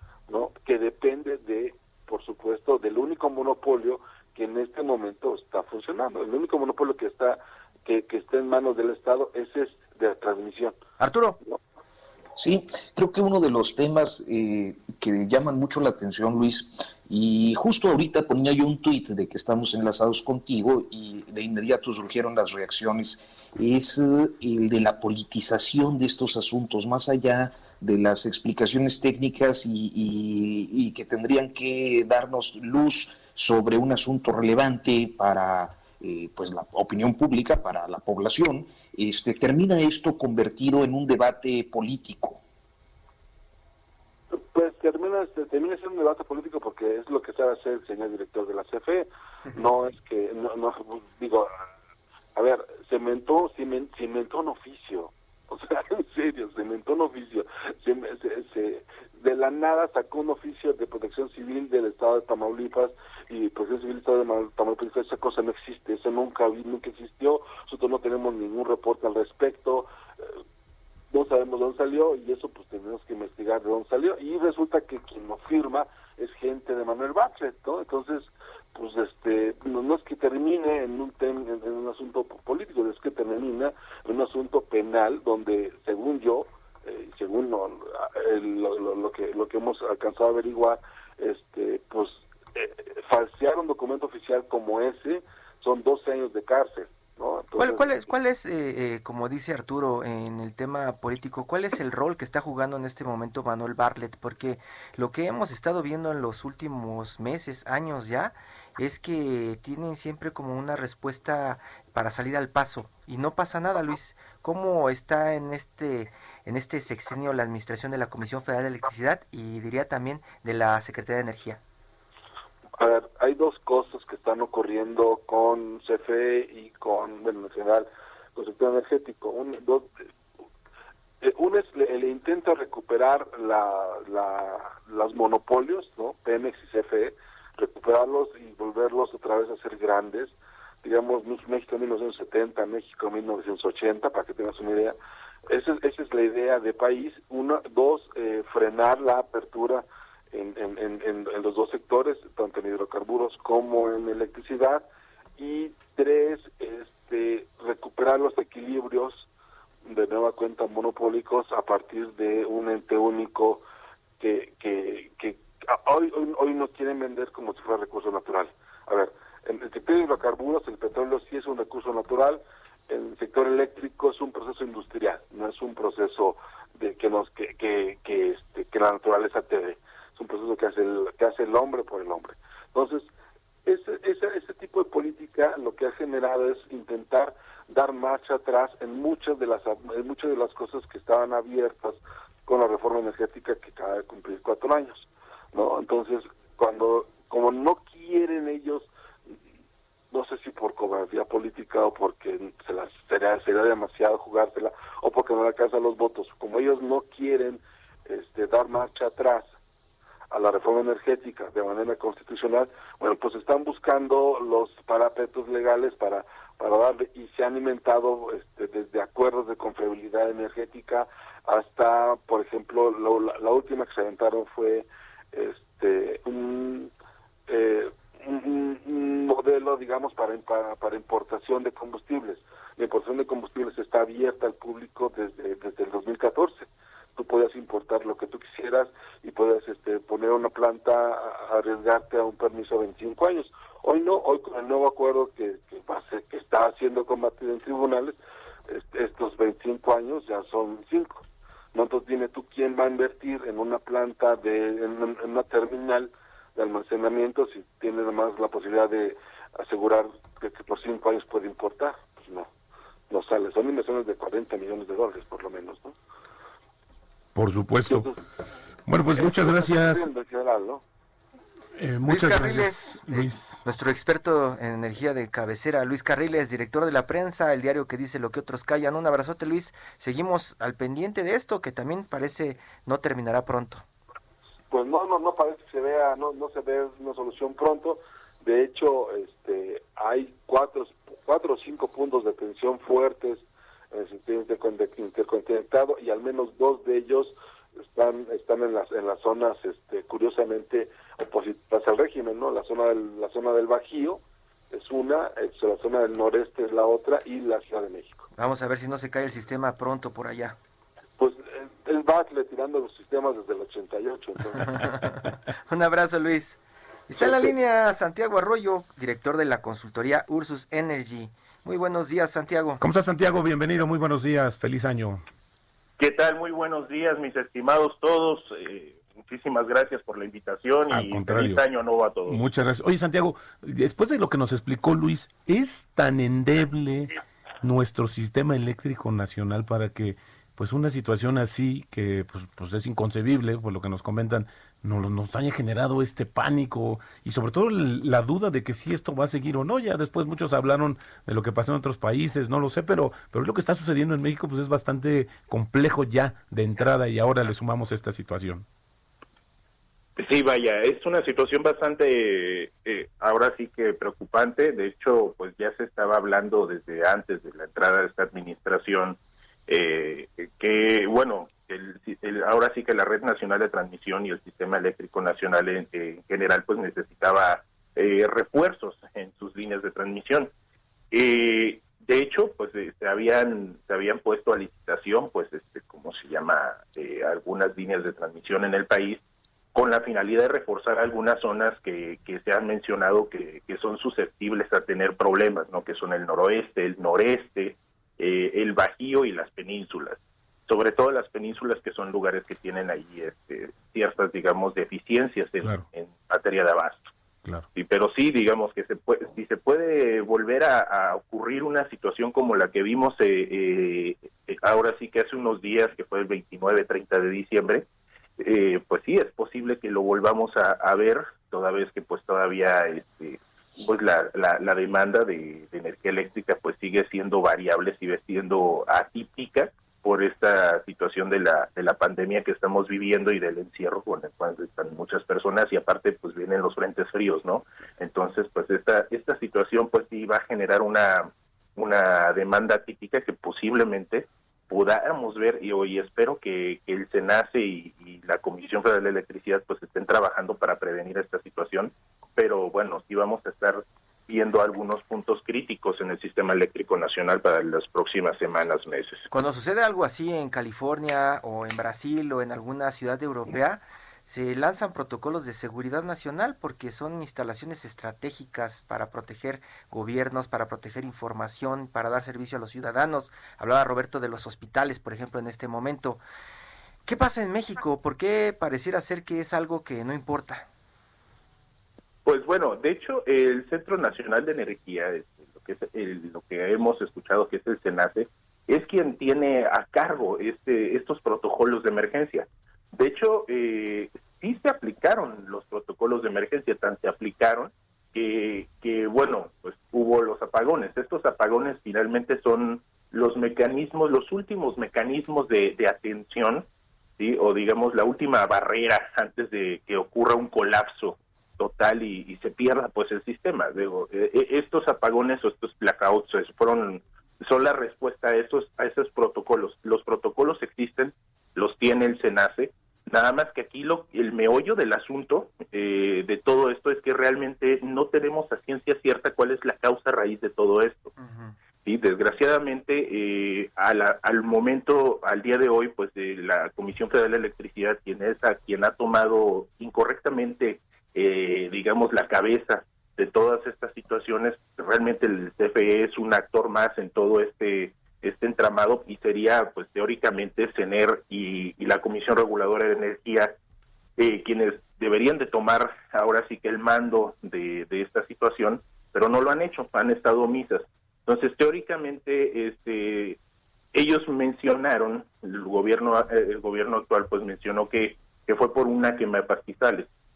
¿no? Que depende de, por supuesto, del único monopolio que en este momento está funcionando. El único monopolio que está que, que está en manos del Estado ese es de la transmisión. Arturo. Sí, creo que uno de los temas eh, que llaman mucho la atención, Luis, y justo ahorita ponía yo un tuit de que estamos enlazados contigo y de inmediato surgieron las reacciones, es eh, el de la politización de estos asuntos, más allá de las explicaciones técnicas y, que tendrían que darnos luz sobre un asunto relevante para eh, pues la opinión pública, para la población, este, termina esto convertido en un debate político. Pues termina, termina siendo un debate político porque es lo que sabe hacer el señor director de la CFE. No es que, no, digo, a ver, se inventó, se inventó un oficio. O sea, en serio, se inventó un oficio. Se, de la nada sacó un oficio de protección civil del estado de Tamaulipas y protección civil del estado de Tamaulipas. Esa cosa no existe, eso nunca, nunca existió. Nosotros no tenemos ningún reporte al respecto. Eh, no sabemos dónde salió y eso pues tenemos que investigar de dónde salió y resulta que quien lo firma es gente de Manuel Bartlett, ¿no? Entonces, pues este, no, es que termine en un en, un asunto político, es que termina en un asunto penal donde, según yo, eh, según lo, lo, que lo que hemos alcanzado a averiguar, este, pues eh, falsear un documento oficial como ese son 12 años de cárcel. ¿Cuál, ¿Cuál, es, cuál es eh, eh, como dice Arturo, en el tema político, cuál es el rol que está jugando en este momento Manuel Bartlett? Porque lo que hemos estado viendo en los últimos meses, años ya, es que tienen siempre como una respuesta para salir al paso y no pasa nada, Luis. ¿Cómo está en este en este sexenio la administración de la Comisión Federal de Electricidad y diría también de la Secretaría de Energía? A ver, hay dos cosas que están ocurriendo con CFE y con, en general, con el sector energético. Un, dos, eh, uno es el, intento de recuperar la, los monopolios, ¿no? Pemex y CFE, recuperarlos y volverlos otra vez a ser grandes. Digamos, México en 1970, México en 1980, para que tengas una idea. Esa es, esa es la idea de país. Uno, dos, eh, frenar la apertura en, en, los dos sectores, tanto en hidrocarburos como en electricidad. Y tres, este, recuperar los equilibrios de nueva cuenta monopólicos a partir de un ente único que, que, que hoy, hoy, hoy no quieren vender como si fuera recurso natural. A ver, en el sector de hidrocarburos el petróleo sí es un recurso natural, el sector eléctrico es un proceso industrial, no es un proceso de que nos que que, que, este, que la naturaleza te dé, es un proceso que hace el, que hace el hombre por el hombre. Entonces, ese, ese, ese tipo de política lo que ha generado es intentar dar marcha atrás en muchas de las en muchas de las cosas que estaban abiertas con la reforma energética que acaba de cumplir cuatro años no entonces cuando como no quieren ellos no sé si por cobardía política o porque se las sería, sería demasiado jugársela o porque no alcanzan los votos como ellos no quieren este dar marcha atrás a la reforma energética de manera constitucional, bueno, pues están buscando los parapetos legales para para darle y se han inventado este, desde acuerdos de confiabilidad energética hasta, por ejemplo, la, última que se aventaron fue este un, eh, un, modelo, digamos, para, para, para importación de combustibles. La importación de combustibles está abierta al público desde, desde el 2014 tú podías importar lo que tú quisieras y puedes este, poner una planta, arriesgarte a un permiso de 25 años. Hoy no, hoy con el nuevo acuerdo que, que, que está siendo combatido en tribunales, estos 25 años ya son 5. ¿No? Entonces dime tú quién va a invertir en una planta, de, en, una terminal de almacenamiento si tiene además la posibilidad de asegurar que, por 5 años puede importar. Pues no, no sale. Son inversiones de 40 millones de dólares por lo menos, ¿no? Por supuesto. Bueno, pues muchas gracias. Eh, muchas gracias, eh, Luis. nuestro experto en energía de cabecera, Luis Carriles, director de la prensa, el diario que dice lo que otros callan. Un abrazote, Luis. Seguimos al pendiente de esto, que también parece no terminará pronto. Pues no, no, no parece que se vea, no, no se ve una solución pronto. De hecho, este, hay cuatro, cuatro o cinco puntos de tensión fuertes en el sentido interconectado y al menos dos de ellos están están en las en las zonas este curiosamente opositas al régimen no la zona del la zona del Bajío es una la zona del noreste es la otra y la Ciudad de México. Vamos a ver si no se cae el sistema pronto por allá. Pues él va retirando los sistemas desde el 88 un abrazo Luis. Está en la línea Santiago Arroyo director de la consultoría Ursus Energy. Muy buenos días Santiago. Cómo estás Santiago bienvenido muy buenos días feliz año ¿Qué tal? Muy buenos días, mis estimados todos. Eh, muchísimas gracias por la invitación y feliz año nuevo a todos. Muchas gracias. Oye, Santiago, después de lo que nos explicó Luis, ¿es tan endeble nuestro sistema eléctrico nacional para que pues una situación así que pues, pues es inconcebible por lo que nos comentan nos, nos haya generado este pánico y sobre todo la duda de que si esto va a seguir o no ya después muchos hablaron de lo que pasó en otros países no lo sé pero pero lo que está sucediendo en México pues es bastante complejo ya de entrada y ahora le sumamos esta situación Sí, vaya, es una situación bastante, eh, ahora sí que preocupante. De hecho, pues ya se estaba hablando desde antes de la entrada de esta administración eh, que, bueno, el, ahora sí que la red nacional de transmisión y el sistema eléctrico nacional en, general pues necesitaba eh, refuerzos en sus líneas de transmisión. Eh, de hecho, pues eh, se habían se habían puesto a licitación, pues este, como se llama, algunas líneas de transmisión en el país con la finalidad de reforzar algunas zonas que, que se han mencionado que, que son susceptibles a tener problemas, ¿no? Que son el noroeste, el noreste, eh, el Bajío y las penínsulas, sobre todo las penínsulas que son lugares que tienen ahí este, ciertas, digamos, deficiencias en, materia de abasto. Claro. pero sí, digamos que se puede, si se puede volver a, ocurrir una situación como la que vimos eh, eh, ahora sí que hace unos días, que fue el 29-30 de diciembre, pues sí, es posible que lo volvamos a, a, ver, toda vez que pues todavía este, pues la, la, demanda de, energía eléctrica pues sigue siendo variable, sigue siendo atípica por esta situación de la, de la pandemia que estamos viviendo y del encierro con el cual están muchas personas y aparte pues vienen los frentes fríos, ¿no? Entonces pues esta, esta situación pues sí va a generar una, una demanda típica que posiblemente podamos ver y hoy espero que, el SENACE y, y, la Comisión Federal de Electricidad pues estén trabajando para prevenir esta situación, pero bueno, sí vamos a estar viendo algunos puntos críticos en el sistema eléctrico nacional para las próximas semanas, meses. Cuando sucede algo así en California o en Brasil o en alguna ciudad europea, se lanzan protocolos de seguridad nacional porque son instalaciones estratégicas para proteger gobiernos, para proteger información, para dar servicio a los ciudadanos. Hablaba Roberto de los hospitales, por ejemplo, en este momento. ¿Qué pasa en México? ¿Por qué pareciera ser que es algo que no importa? Pues bueno, de hecho, el Centro Nacional de Energía, lo que, es lo que hemos escuchado que es el SENACE, es quien tiene a cargo este, estos protocolos de emergencia. De hecho, eh, sí se aplicaron los protocolos de emergencia, tan se aplicaron que, que, bueno, pues hubo los apagones. Estos apagones finalmente son los mecanismos, los últimos mecanismos de, de atención, ¿sí? o digamos la última barrera antes de que ocurra un colapso total y, se pierda pues el sistema. Digo, eh, eh, estos apagones o estos blackouts fueron son la respuesta a esos a esos protocolos. Los protocolos existen, los tiene el SENACE. Nada más que aquí lo, el meollo del asunto eh, de todo esto es que realmente no tenemos a ciencia cierta cuál es la causa raíz de todo esto. y desgraciadamente al, al momento, al día de hoy, pues la Comisión Federal de Electricidad, quien es a quien ha tomado incorrectamente eh, digamos, la cabeza de todas estas situaciones. Realmente el CFE es un actor más en todo este este entramado y sería, pues teóricamente, CENER y, la Comisión Reguladora de Energía eh, quienes deberían de tomar ahora sí que el mando de, de esta situación, pero no lo han hecho, han estado omisas. Entonces, teóricamente, este, ellos mencionaron, el gobierno, el gobierno actual pues mencionó que, que fue por una quema de pastizales.